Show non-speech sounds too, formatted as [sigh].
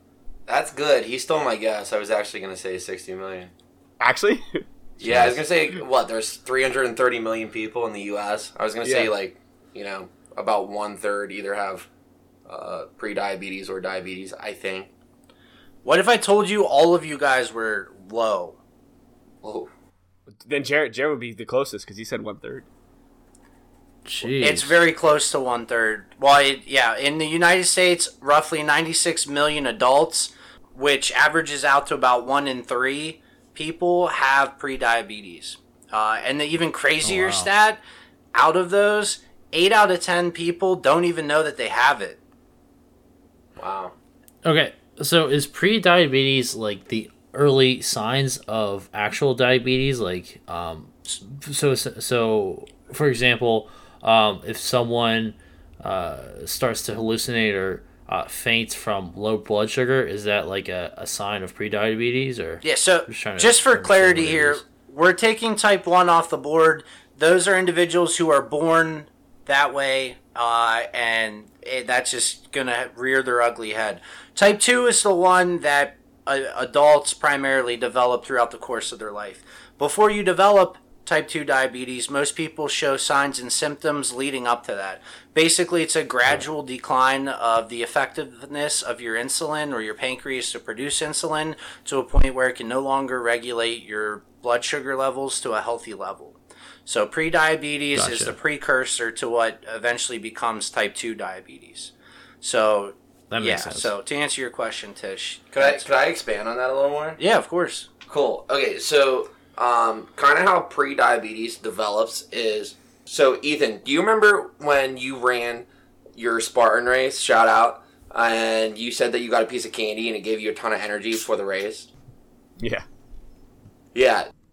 That's good. He stole my guess. I was actually going to say 60 million. Actually, [laughs] Yeah, I was going to say, what, there's 330 million people in the U.S.? I was going to say, Yeah. like, you know, about one third either have uh, pre diabetes or diabetes, I think. What if I told you all of you guys were low? Whoa. then Jared, Jared would be the closest because he said one third. Jeez. It's very close to one third. Well, it, yeah, in the United States, roughly 96 million adults, which averages out to about one in three people have prediabetes. Uh, and the even crazier Oh, wow. stat, out of those, eight out of ten people don't even know that they have it. Wow. Okay, so is pre-diabetes like the early signs of actual diabetes? Like, um, s- so so for example, um, if someone uh, starts to hallucinate or uh, faints from low blood sugar, is that like a, a sign of pre-diabetes or? Yeah, so Just just for clarity here, we're taking type 1 off the board. Those are individuals who are born that way, uh, and it, that's just going to rear their ugly head. Type 2 is the one that uh, adults primarily develop throughout the course of their life. Before you develop type 2 diabetes, most people show signs and symptoms leading up to that. Basically, it's a gradual decline of the effectiveness of your insulin or your pancreas to produce insulin to a point where it can no longer regulate your blood sugar levels to a healthy level. So pre-diabetes is the precursor to what eventually becomes type 2 diabetes. So That yeah, sense. so to answer your question, Tish. Could I could I expand on that a little more? Yeah, of course. Cool. Okay, so um, kind of how pre-diabetes develops is so. Ethan, do you remember when you ran your Spartan race? Shout out! And you said that you got a piece of candy and it gave you a ton of energy for the race. Yeah. Yeah.